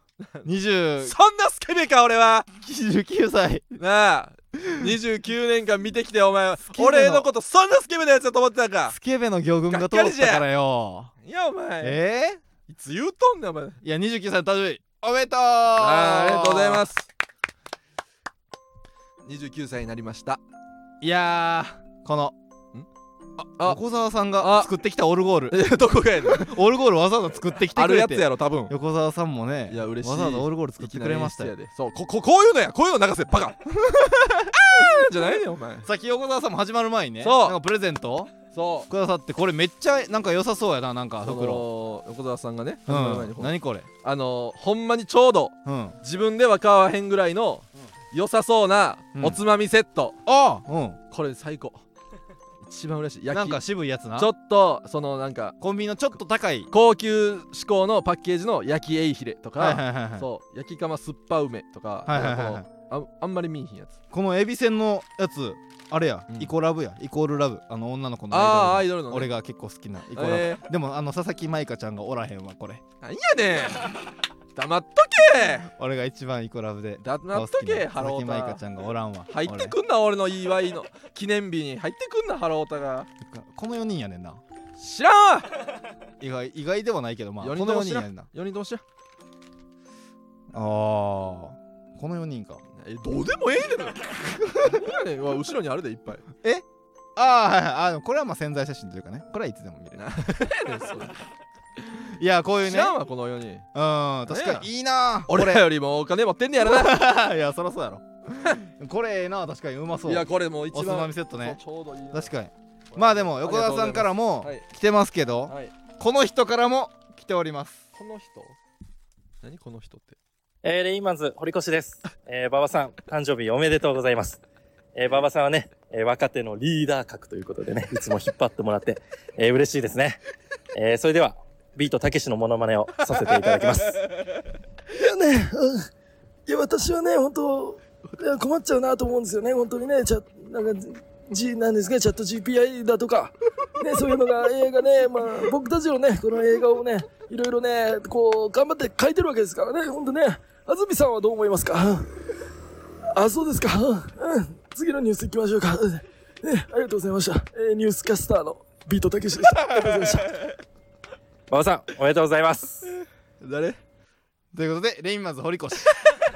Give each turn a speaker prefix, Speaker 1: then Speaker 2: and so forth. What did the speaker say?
Speaker 1: 20
Speaker 2: そんなスケベか俺は
Speaker 1: 29歳
Speaker 2: なあ29年間見てきてお前
Speaker 1: ケベな
Speaker 2: 俺のことそんなスケベなやつだと思ってたんか
Speaker 1: スケベの魚群が通ったからよ
Speaker 2: いやお前
Speaker 1: えー、
Speaker 2: いつ言うとんねんお前
Speaker 1: いや29歳の誕生日おめでとう
Speaker 2: あーありがとうございますす29歳になりました
Speaker 1: いやーこの
Speaker 2: んあ
Speaker 1: あ横澤さんが作ってきたオルゴール
Speaker 2: えどこがやねん
Speaker 1: オルゴールわざわざ作ってきて
Speaker 2: あ
Speaker 1: く
Speaker 2: る
Speaker 1: れ
Speaker 2: やつ
Speaker 1: て
Speaker 2: やろ多分
Speaker 1: 横澤さんもね
Speaker 2: いや嬉しい
Speaker 1: わざわざオルゴール作ってくれました
Speaker 2: いき
Speaker 1: よ
Speaker 2: なり演出やでそうこここういうのやこういうの流せバカあ ーじゃないねんお前
Speaker 1: さっき横澤さんも始まる前にね
Speaker 2: そう
Speaker 1: なんかプレゼントを
Speaker 2: そ
Speaker 1: くださってこれめっちゃなんか良さそうやななんか
Speaker 2: う
Speaker 1: 袋
Speaker 2: その横澤さんがね
Speaker 1: う
Speaker 2: 始まる前に
Speaker 1: ん
Speaker 2: こう
Speaker 1: 何これ
Speaker 2: あのほんまにちょうど
Speaker 1: うん
Speaker 2: 自分では買わへんぐらいの良さそうな
Speaker 1: うん
Speaker 2: おつまみセット、
Speaker 1: あうん
Speaker 2: これ最高一番嬉しい焼き
Speaker 1: なんか渋いやつな
Speaker 2: ちょっとそのなんか
Speaker 1: コンビニのちょっと高い
Speaker 2: 高級志向のパッケージの焼きエイヒレとか、
Speaker 1: はいはいはいはい
Speaker 2: そう焼き釜すっぱ梅とか、
Speaker 1: はいはいはいはい
Speaker 2: このああんまり見えひんやつ
Speaker 1: このエビせんのやつあれや、
Speaker 2: うん
Speaker 1: イコラブやイコールラブあの女の子の
Speaker 2: ああー
Speaker 1: ア
Speaker 2: ア
Speaker 1: イ
Speaker 2: イ
Speaker 1: ド
Speaker 2: ドル
Speaker 1: ル
Speaker 2: の、
Speaker 1: の
Speaker 2: ね、
Speaker 1: 俺が結構好きなイコラブ、
Speaker 2: え
Speaker 1: でもあの佐々木舞香ちゃんがおらへんわこれ
Speaker 2: ー、なんやね黙っとけ
Speaker 1: 俺が一番イコラブで
Speaker 2: 黙っとけハロ
Speaker 1: ー
Speaker 2: ー
Speaker 1: マイカ
Speaker 2: タ
Speaker 1: ちゃんがおらんわ
Speaker 2: 入ってくんな俺の祝いの記念日に入ってくんなハロータが
Speaker 1: 俺この4人やねんな
Speaker 2: 知らんわ
Speaker 1: 意外意外ではないけどまあこの
Speaker 2: 四人と
Speaker 1: 4
Speaker 2: も知
Speaker 1: 人
Speaker 2: ら
Speaker 1: や
Speaker 2: ん
Speaker 1: ねんなあ
Speaker 2: 4人とも知らん
Speaker 1: あこの4人か
Speaker 2: えどうでもええねん何やねんうわ後ろにあるでいっぱい
Speaker 1: ああはいはいあーでもこれはまあ潜在写真というかねこれはいつでも見れる
Speaker 2: な何やねんそれ
Speaker 1: いやこういう
Speaker 2: 知
Speaker 1: ね
Speaker 2: らんわこの4人
Speaker 1: うん確かにいいな
Speaker 2: 俺らよりもお金持ってんねやろ な
Speaker 1: いやそらそうやろこれええな確かにうまそう
Speaker 2: いやこれもう一
Speaker 1: おつま
Speaker 2: 番
Speaker 1: みセットね
Speaker 2: ちょうどいいな
Speaker 1: 確かにまあでも横田さんからも
Speaker 2: ありがとうござ
Speaker 1: 来
Speaker 2: い
Speaker 1: てますけど
Speaker 2: はい
Speaker 1: この人からも来ております
Speaker 2: この人何この人って
Speaker 3: えー、レイマンズ、堀越です。えー、馬場さん、誕生日おめでとうございます。えー、馬場さんはね、えー若手のリーダー格ということでね、いつも引っ張ってもらって、えー、嬉しいですね。えー、それでは、ビートたけしのモノマネをさせていただきます。
Speaker 4: いやね、うん、いや、私はね、本当いや困っちゃうなと思うんですよね、本当にね、チャなんか、G、なんですか、チャット GPI だとか、ね、そういうのが、映画ね、まあ、僕たちのね、この映画をね、いろいろね、こう、頑張って書いてるわけですからね、本当ね、安住さんはどう思いますかあ、そうですか、うん、うん次のニュース行きましょうか。うんね、ありがとうございました。えーニュースキャスターのビートたけしでした。ありがとうございました。
Speaker 3: 馬場さん、おめでとうございます。
Speaker 2: 誰
Speaker 1: ということでレインマンズ堀 越